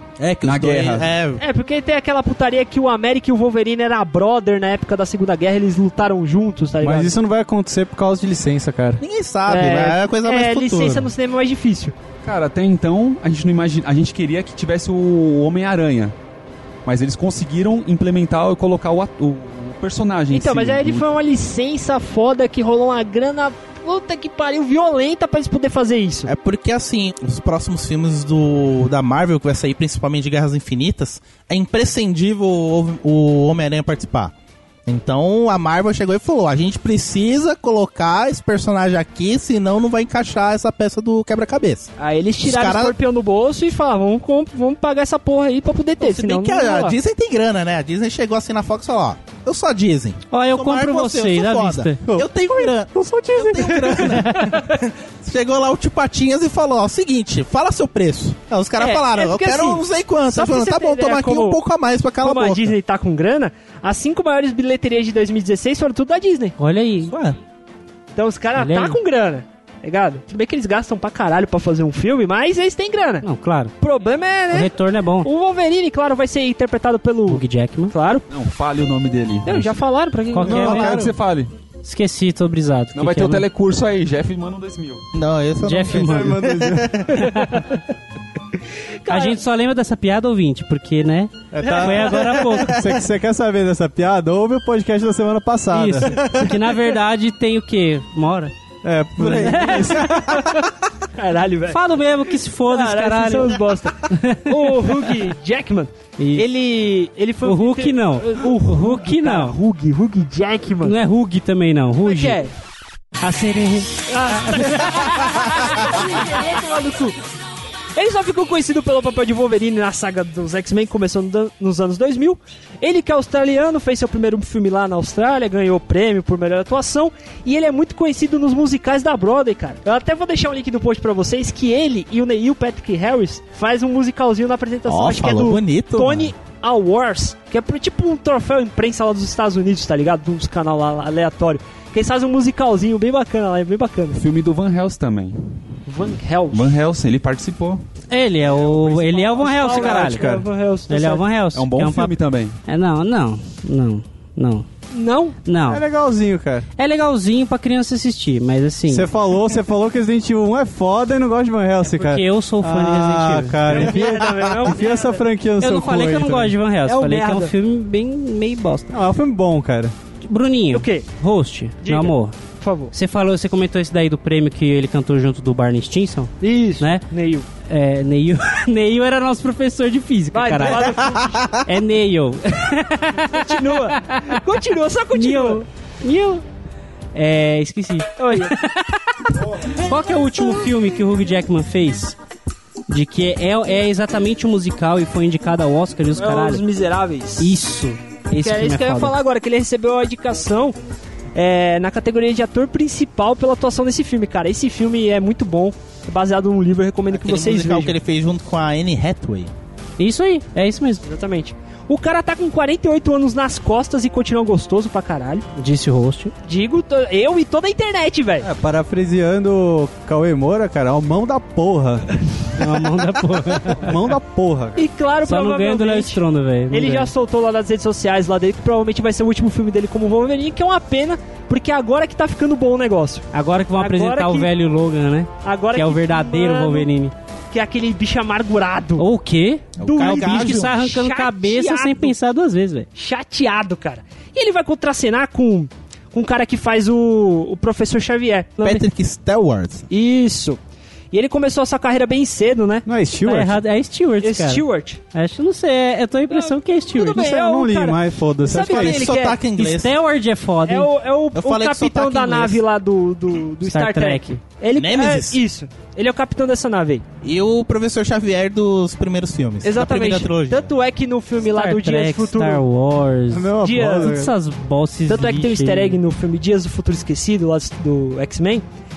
É, que Na os dois- guerra. É, É, porque tem aquela putaria que o América e o Wolverine era brother na época da Segunda Guerra, eles lutaram juntos, tá ligado? Mas isso não vai acontecer por causa de licença, cara. ninguém sabe, né? É a coisa mais é, futura. licença no cinema é mais difícil. Cara, até então a gente não imagina, a gente queria que tivesse o Homem-Aranha, mas eles conseguiram implementar e colocar o, atu- o personagem. em Então, si, mas aí ele o- foi uma licença foda que rolou uma grana puta que pariu violenta pra eles poderem fazer isso. É porque, assim, os próximos filmes do da Marvel, que vai sair principalmente de Guerras Infinitas, é imprescindível o, o Homem-Aranha participar. Então a Marvel chegou e falou: a gente precisa colocar esse personagem aqui, senão não vai encaixar essa peça do quebra-cabeça. Aí eles Os tiraram cara- o escorpião do bolso e falaram, vamos, comp- vamos pagar essa porra aí pra poder ter, Se bem senão que não vai a, a rolar. Disney tem grana, né? A Disney chegou assim na Fox e falou: ó, eu só Disney. Ó, eu sou maior compro que vocês, eu à sou foda. vista. Eu tenho grana. Eu sou Disney. Chegou lá o Tio Patinhas e falou: ó, seguinte, fala seu preço. Aí os caras É, falaram: é eu porque quero assim, não sei quanto. só Aí pra falando: você tá ter bom, ideia toma aqui como- um pouco a mais pra cala a Como a boca. Disney tá com grana, as cinco maiores bilheterias de 2016 foram tudo da Disney. Olha aí. Ué, Então os caras Olha tá aí. com grana, tá ligado? Tudo bem que eles gastam pra caralho pra fazer um filme, mas eles têm grana. Não, claro. O problema é, O né? retorno é bom. O Wolverine, claro, vai ser interpretado pelo. Hugh Jackman. Claro. Não, fale o nome dele. Não, já falaram pra quem. Qual que Não, é? eu um. Falaram. quero que você fale. Esqueci, tô brisado. Não Que vai que ter é, o né? mano? telecurso aí, Jeff um Mano 2000. não, esse eu Jeff não Mano. A Cara, gente só lembra dessa piada ouvinte, porque, né? É, Foi agora há pouco. Você você tá. quer saber dessa piada? Ouve o podcast da semana passada. Isso. Que na verdade tem o quê? Uma hora? É, por aí. Caralho, velho. Falo mesmo que se foda esse Caralho, vocês caralho. são uns bosta. o Hugh Jackman, E- ele. Ele foi O Hulk não. O Hulk não. Hugh, Hugh Jackman. Não é Hug também não. Como é que Ruge. é? A sereia. é? Ele só ficou conhecido pelo papel de Wolverine na saga dos X-Men, que começou no dan- nos anos 2000. Ele que é australiano, fez seu primeiro filme lá na Austrália, ganhou o prêmio por melhor atuação. E ele é muito conhecido nos musicais da Broadway, cara. Eu até vou deixar um link no post pra vocês, que ele e o Neil Patrick Harris faz um musicalzinho na apresentação, Ó, acho que é falou do bonito, Tony Awards, que é pro- tipo um troféu imprensa lá dos Estados Unidos, tá ligado? Dos canal lá aleatório. Que eles fazem um musicalzinho bem bacana lá, é bem bacana. Filme do Van Helsing também. Van Helsing. Van Helsing, ele participou. Ele é o. Ele é o Van Helsing, caralho. É o Van Helsing, tá Ele é o certo. Van Helsing. É um bom que filme também. pap- É, não, não, não, não, Não? não. É legalzinho, cara. É legalzinho pra criança assistir, mas assim. Você falou, você falou que Resident Evil 1 é foda e não gosta de Van É Helsing, cara. Porque eu sou fã de Resident Ah, Evil. cara, enfia, enfia essa franquia no Eu seu não falei cu que eu aí não também. gosto de Van Helsing, É um falei que é merda. um filme bem meio bosta. Não, é um filme bom, cara. Bruninho, O quê? host, meu Diga. amor. Por favor. Você falou, você comentou isso daí do prêmio que ele cantou junto do Barney Stinson? Isso. Né? Neil. É, Neil. Neil era nosso professor de física, Vai, caralho. do lado, É Neil. continua. continua, só continua. Neil. Neil. É, esqueci. Olha. Qual que é o último filme que o Hugh Jackman fez? De que é, é exatamente um musical e foi indicado ao Oscar e os É Os caralhos. miseráveis. Isso. Esse que é filme isso é que eu ia foda. falar agora, que ele recebeu a indicação é, na categoria de ator principal pela atuação desse filme, cara. Esse filme é muito bom. É baseado num livro, eu recomendo Aquele que vocês musical vejam. que ele fez junto com a Anne Hathaway. Isso aí, é isso mesmo. Exatamente. O cara tá com 48 anos nas costas e continua gostoso pra caralho. Disse o host. Digo, to- eu e toda a internet, velho. É, parafraseando o Cauê Moura, cara, é o mão da porra. A mão da porra. mão da porra, cara. E claro, Só não ganha do né? Léo provavelmente... Estrondo, velho. Não Ele ganha. já soltou lá nas redes sociais lá dele que provavelmente vai ser o último filme dele como Wolverine, que é uma pena, porque agora que tá ficando bom o negócio. Agora que vão Agora apresentar o que- velho Logan, né? Agora que é o verdadeiro mano, Wolverine. Que é aquele bicho amargurado. Ou o quê? Do É o Caralho. bicho que sai arrancando Chateado. cabeça sem pensar duas vezes, velho. Tá Chateado, cara. E ele vai contracenar com, com o cara que faz o, o professor Xavier. Patrick Stewart. Isso. E ele começou essa carreira bem cedo, né? Não é Tá Stewart? errado. É Stewart, cara. Stewart. Acho que não sei. é- Eu tô a impressão que é Stewart. tudo não bem, sei, tipo, eu é não o li, cara- mas foda-se. Sabe Acho que é aquele isso. Esse que é- sotaque inglês. Stewart é foda, É hein? o, é o, Eu o falei que capitão sotaque da inglês. nave lá do, do, do Star Star, Trek. Trek. Ele, Nemesis? É, isso. Ele é o capitão dessa nave aí. E o Professor Xavier dos primeiros filmes. Da Exatamente. primeira trilogia. Tanto é que no filme lá Star do Dias do Trek, Futuro. Star Wars. Não é uma Dia- bosta, Todas cara. essas bosses. Tanto é que tem um lixo easter aí. egg no filme Dias do Futuro Esquecido, lá do X-Men,